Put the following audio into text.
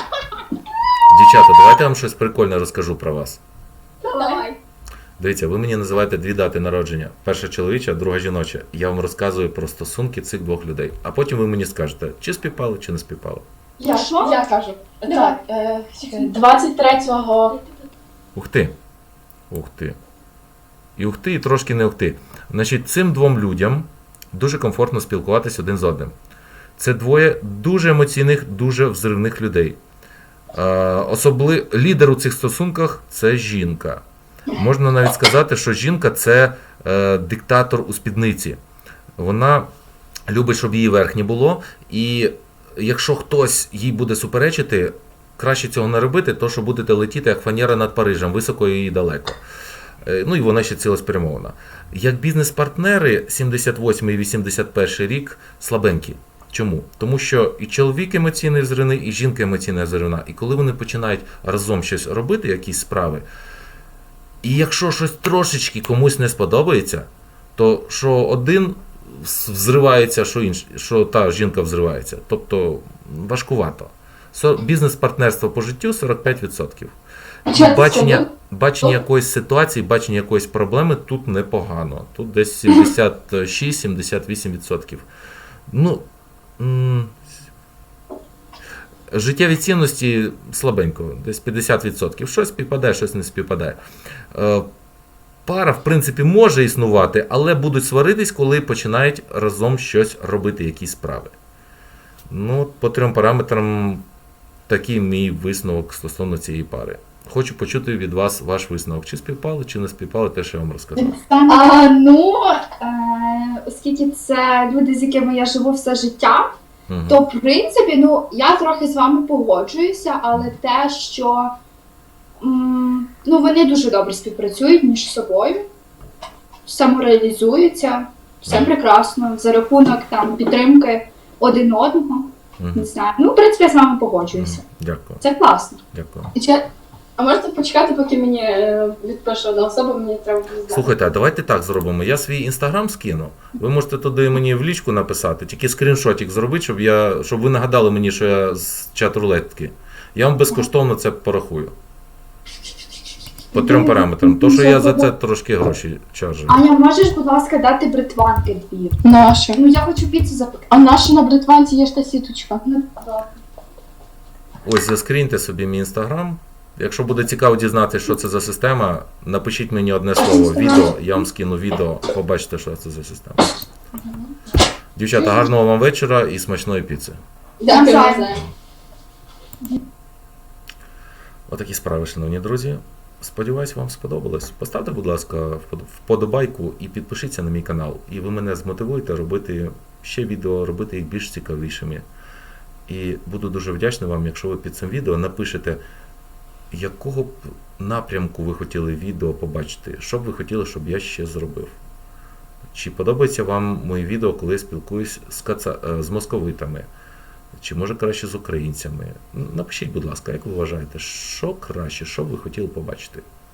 Дівчата, давайте я вам щось прикольне розкажу про вас. Давай. Дивіться, ви мені називаєте дві дати народження: перша чоловіча, друга жіноча. Я вам розказую про стосунки цих двох людей. А потім ви мені скажете, чи співпали, чи не співпали. Я? Я кажу. Так, е, 23-го. Ух ти. Ух ти. І ухти, і трошки не ухти. Значить, цим двом людям дуже комфортно спілкуватись один з одним. Це двоє дуже емоційних, дуже взривних людей. Е, особли... Лідер у цих стосунках це жінка. Можна навіть сказати, що жінка це е, диктатор у спідниці. Вона любить, щоб її верхнє було. І якщо хтось їй буде суперечити, краще цього не робити, то що будете летіти як фанера над Парижем, високо і далеко. Е, Ну і вона ще цілеспрямована. Як бізнес-партнери 78 і 81 рік слабенькі. Чому? Тому що і чоловік емоційний взривний, і жінка емоційна взривна. І коли вони починають разом щось робити, якісь справи, і якщо щось трошечки комусь не сподобається, то що один взривається, що інш, що та жінка взривається. Тобто важкувато. Бізнес-партнерство по життю 45%. А Бачення, бачення якоїсь ситуації, бачення якоїсь проблеми тут непогано. Тут десь 76-78%. Ну, життєві цінності слабенько, десь 50%. Щось співпадає, щось не співпадає. Е, Пара, в принципі, може існувати, але будуть сваритись, коли починають разом щось робити, якісь справи. Ну, по трьом параметрам такий мій висновок стосовно цієї пари. Хочу почути від вас ваш висновок. Чи співпало, чи не співпало те, що я вам розказав. А, ну, е, оскільки це люди, з якими я живу все життя, Мгм. то в принципі, ну я трохи з вами погоджуюся, але те, що м, ну, вони дуже добре співпрацюють між собою, самореалізуються, все Мгм. прекрасно, за рахунок там підтримки один одного. Мгм. Не знаю. Ну, в принципі, я з вами погоджуюся. Дякую, Це класно. дякую. І А можете почекати, поки мені е, відпише одна особа, мені треба буде знати. Слухайте, а давайте так зробимо. Я свій інстаграм скину. Ви можете туди мені в лічку написати, тільки скріншотик зробити, щоб я, щоб ви нагадали мені, що я з чат рулетки. Я вам безкоштовно це порахую. По трьом параметрам. То, що я за це трошки гроші чаржу. Аня, можеш, будь ласка, дати бритванки дві? Наші. Ну, я хочу піцу запекти. А наші на бритванці є ж та сіточка. Ну, добре. Ось заскріньте собі мій інстаграм. Якщо буде цікаво дізнатися, що це за система, напишіть мені одне слово відео, я вам скину відео, побачите, що це за система. Дівчата, гарного вам вечора і смачної піци. Дякую. Отакі справи, шановні друзі. Сподіваюсь, вам сподобалось. Поставте, будь ласка, вподобайку і підпишіться на мій канал. І ви мене змотивуєте робити ще відео, робити їх більш цікавішими. І буду дуже вдячний вам, якщо ви під цим відео напишете, якого б напрямку ви хотіли відео побачити, що б ви хотіли, щоб я ще зробив. Чи подобається вам моє відео, коли я спілкуюсь з, каца... е, з московитами? Чи може краще з українцями? Напишіть, будь ласка, як ви вважаєте, що краще, що б ви хотіли побачити?